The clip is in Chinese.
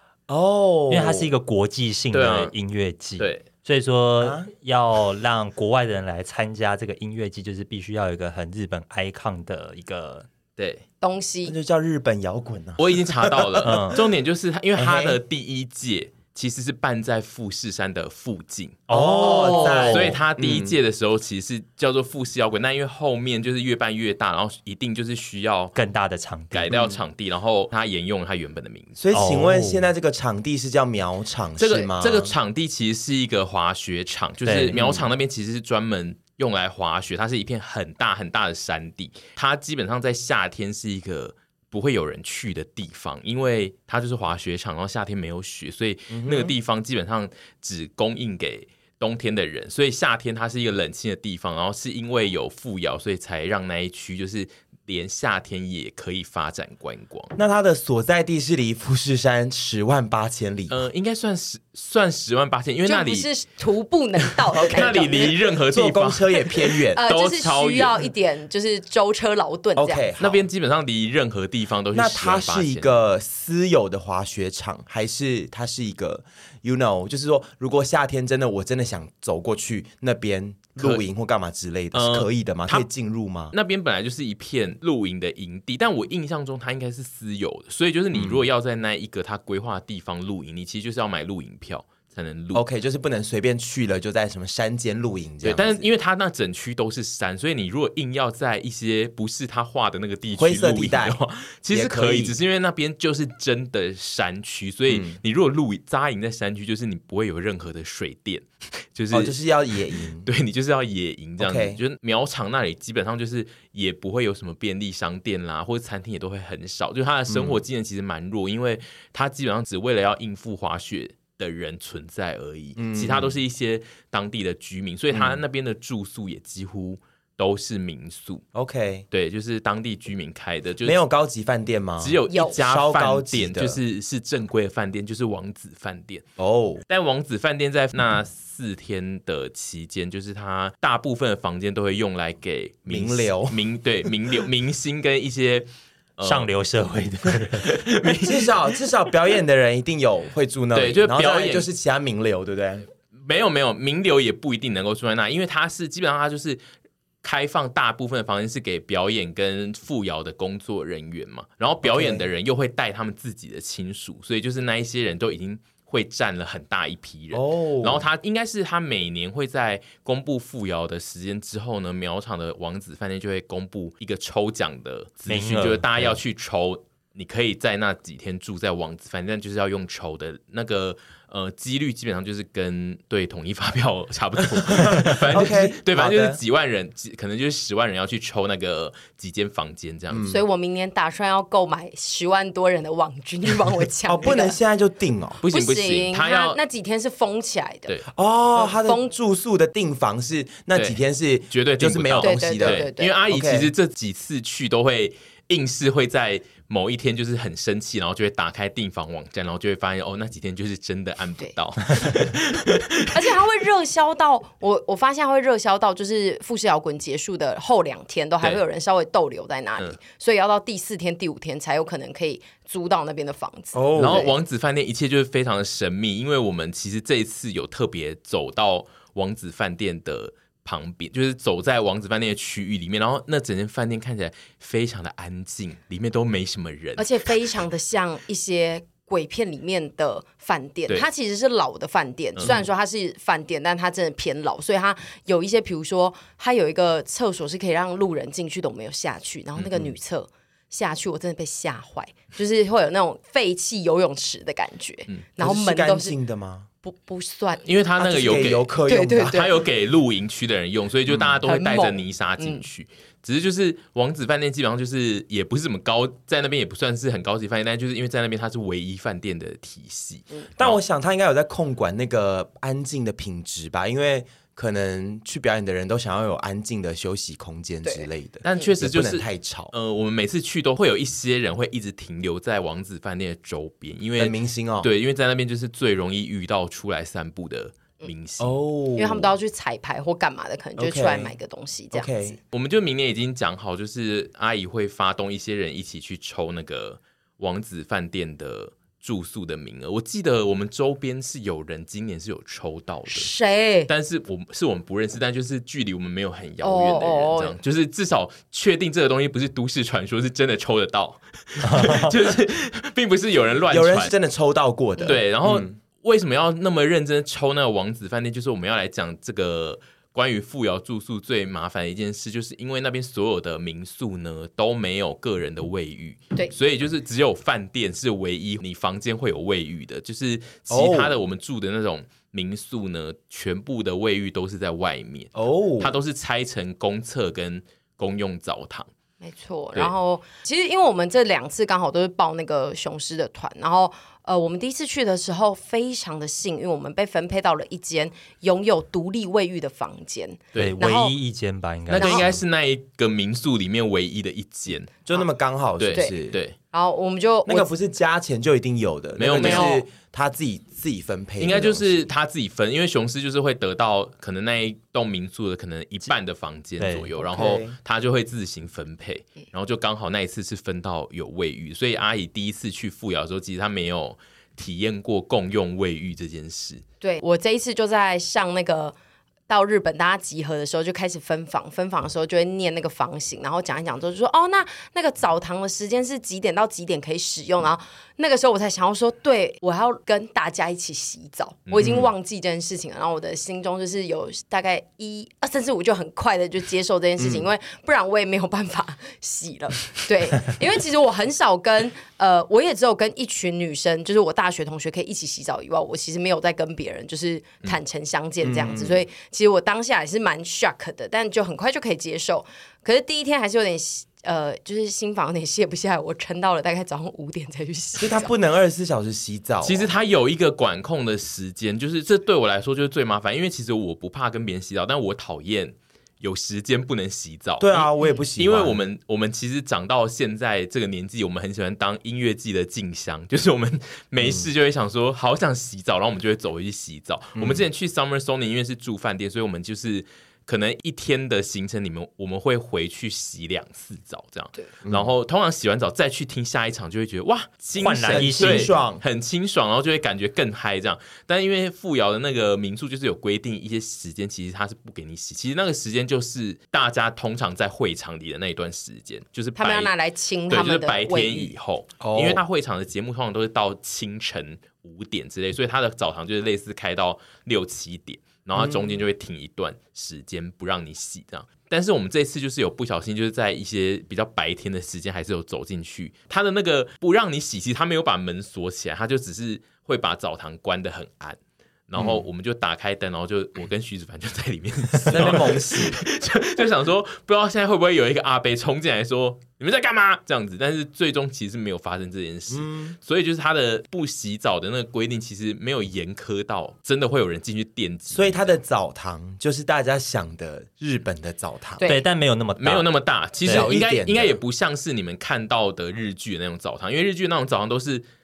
哦，因为它是一个国际性对啊的音乐嗯季，对，啊所以说要让国外的人来参加这个音乐季，就是必须要有一个很日本 icon 的一个，对。东那西，就叫日本摇滚啊。我已经查到了，嗯重点就是它因为它嘿嘿的第一届其实是办在富士山的附近。哦，在所以它第一届的时候其实是叫做富士摇滚，那、因为后面就是越办越大，然后一定就是需要更大的场地改。掉场地，然后它沿用了它原本的名字。所以请问哦现在这个场地是叫苗场哦这是个吗？这个场地其实是一个滑雪场，就是对苗场那边其实是专门。用来滑雪，它是一片很大很大的山地，它基本上在夏天是一个。不会有人去的地方，因为它就是滑雪场，然后夏天没有雪，所以那个地方基本上只供应给冬天的人，所以夏天它是一个冷清的地方。然后是因为有富饶，所以才让那一区就是连夏天也可以发展观光。那它的所在地是离富士山十万八千里，呃，应该算十算十万八千，因为就那里不是徒步能 到的那那里种。离任何坐地公方，车也偏远。呃，都就是超远需要一点就是舟车劳顿这 样。OK，那边基本上离任何地方都是那10它万八是千一个私有的滑雪场，还是它是一个，you know，就是说，如果夏天真的我真的想走过去那边露营或干嘛之类的，呃是可以的吗？它可以进入吗？那边本来就是一片露营的营地，但我印象中它应该是私有的，所以就是你如嗯果要在那一个它规划的地方露营，你其实就是要买露营票才能露。 OK，就是不能随便去了，就在什么山间露营这对，样。但是因为它那整区都是山，所以你如果硬要在一些不是他画的那个地区灰色露地营带的话， 其实也可可以，以只是因为那边就是真的山区，所以你如果露营扎营在山区，就是你不会有任何的水电，就是、哦，就是要野营。对你就是要野营这样子 OK 就是苗场那里基本上就是也不会有什么便利商店啦，或者餐厅也都会很少，就他的生嗯活技能其实蛮弱，因为他基本上只为了要应付滑雪。的人存在而已，嗯其他都是一些当地的居民，所以他那边的住宿也几乎都是民宿， OK，对，就是当地居民开的，就是没有高级饭店吗？只有有一家稍高饭级店，的就是是正规的饭店，就是王子饭店。哦，但王子饭店在那四天的期间，就是它大部分的房间都会用来给明名流明对名流、明星跟一些、呃上流社会的人，至少至少表演的人一定有会住那里，对就是然后表当演然就是其他名流，对不对？没有没有名流也不一定能够住在那，因为它是基本上它就是。开放大部分的房间是给表演跟富瑶的工作人员嘛，然后表演 OK 的人又会带他们自己的亲属，所以就是那一些人都已经会占了很大一批人。哦，然后他应该是他每年会在公布富瑶的时间之后呢，苗场的王子饭店就会公布一个抽奖的资讯，名额就是大家要去抽。你可以在那几天住在王子饭店，但就是要用抽的那个呃几率，基本上就是跟对统一发票 差不多，反正就是 OK，对，反正就好的是几万人，几可能就是十万人要去抽那个几间房间嗯这样子。所以我明年打算要购买十万多人的网军， 你帮我抢、哦，不能现在就定哦。不不行行，他他要那几天是封起来的。对哦，他封的住宿的订房是那呃对几天是绝对订就是不没有到东西对对的，对因为阿姨 OK 其实这几次去都会硬是会在某一天就是很生气，然后就会打开订房网站，然后就会发现哦，那几天就是真的按不到。而且它会热销到我，我发现它会热销到，就是富士摇滚结束的后两天都还对会有人稍微逗留在那里，嗯所以要到第四天、第五天才有可能可以租到那边的房子。哦然后王子饭店一切就是非常的神秘，因为我们其实这一次有特别走到王子饭店的。旁边就是走在王子饭店的区域里面，然后那整间饭店看起来非常的安静，里面都没什么人而。且非常的像一些鬼片里面的饭店对，它其实是老的饭嗯店。虽然说它是饭店，但它真的偏老，所以它有一些，比如说它有一个厕所是可以让路人进去的，我没有下去，然后嗯那个女厕。下去我真的被吓坏，就是会有那种废弃游泳池的感觉，然嗯后可是门干都是净的吗？不不算因为他那啊就个是有给游客对用对的啊。对他有给露营区的人用，所以就大家都会带着泥沙进去。只是就是王子饭店基本上就是也不是怎么高，在那边也不算是很高级饭店，但就是因为在那边它是唯一饭店的体系，但我想他应该有在控管那个安静的品质吧，因为可能去表演的人都想要有安静的休息空间之类的，但确实就也不是能太吵。呃，我们每次去都会有一些人会一直停留在王子饭店的周边，因为很明星哦，对，因为在那边就是最容易遇到出来散步的明星。哦，因为他们都要去彩排或干嘛的，可能就 OK 出来买个东西这样子。 OK 我们就明年已经讲好，就是阿姨会发动一些人一起去抽那个王子饭店的住宿的名额。我记得我们周边是有人今年是有抽到的。谁？但是我们是我们不认识，但就是距离我们没有很遥远的人，哦哦哦这样就是至少确定这个东西不是都市传说，是真的抽得到，就是并不是有人乱有传，人是真的抽到过的，，嗯对，然后为什么要那么认真抽那个王子饭店？就是我们要来讲这个关于富瑶住宿最麻烦的一件事，就是因为那边所有的民宿呢都没有个人的卫浴，嗯对所以就是只有饭店是唯一你房间会有卫浴的，就是其他的我们住的那种。民宿呢，全部的卫浴都是在外面，哦，它都是拆成公厕跟公用澡堂。没错，对然后其实因为我们这两次刚好都是报那个雄狮的团，然后呃，我们第一次去的时候非常的幸运，我们被分配到了一间拥有独立卫浴的房间，对，然后唯一一间吧，应该那就应该是是那一个民宿里面唯一的一间。就那么刚好，是对不是？，对，然后我们就那个我不是加钱就一定有的，没有那个就是没有他自己自己分配的应那种，该就是他自己分，因为雄狮就是会得到可能那一栋民宿的可能一半的房间对左右， OK 然后他就会自行分配，然后就刚好那一次是分到有卫浴，所以阿姨第一次去富瑶的时候，其实她没有体验过共用卫浴这件事。对我这一次就在上那个到日本大家集合的时候就开始分房，分房的时候就会念那个房型，然后讲一讲之后就说哦，那那个澡堂的时间是几点到几点可以使用，然后那个时候我才想要说，对我要跟大家一起洗澡，我已经忘记这件事情了，然后我的心中就是有大概一啊二三四五就很快的就接受这件事情，因为不然我也没有办法洗了，对， 因为其实我很少跟呃，我也只有跟一群女生，就是我大学同学可以一起洗澡以外，我其实没有在跟别人就是坦诚相见这嗯样子，所以其实我当下也是蛮 shock 的，但就很快就可以接受。可是第一天还是有点呃，就是心房有点卸不下来，我撑到了大概早上五点才去洗所以他澡。不能二十四小时洗澡哦、其实它有一个管控的时间，就是这对我来说就是最麻烦，因为其实我不怕跟别人洗澡，但我讨厌有时间不能洗澡。对啊，我也不喜因欢，为我们我们其实长到现在这个年纪，我们很喜欢当音乐季的静香， 就是我们没事就会想说好想洗澡，然后我们就会走回去洗澡。嗯我们之前去 Summer Sony 因为是住饭店，所以我们就是。可能一天的行程里面，我们会回去洗两次澡，这样。对。然后通常洗完澡再去听下一场，就会觉得哇，精焕神然一新对清爽很清爽，然后就会感觉更嗨这样。但因为富瑶的那个民宿就是有规定一些时间，其实它是不给你洗。其实那个时间就是大家通常在会场里的那一段时间，就是白他们要拿来清对，他就是们的白卫天以浴，后，哦因为他会场的节目通常都是到清晨五点之类，所以他的澡堂就是类似开到六七点，然后它中间就会停一段时间不让你洗这样。但是我们这次就是有不小心，就是在一些比较白天的时间，还是有走进去。他的那个不让你洗，其实他没有把门锁起来，他就只是会把澡堂关得很暗。然后我们就打开灯，然后就我跟徐子凡就在里面 洗嗯在那边猛洗， 就想说，不知道现在会不会有一个阿伯冲进来说你们在干嘛这样子，但是最终其实没有发生这件事，嗯所以就是他的不洗澡的那个规定其实没有严苛到真的会有人进去电击，所以他的澡堂就是大家想的日本的澡堂，对对，但没有那么大没有那么大，其实小一应该点的应该也不像是你们看到的日剧的那种澡堂，因为日剧那种澡堂都是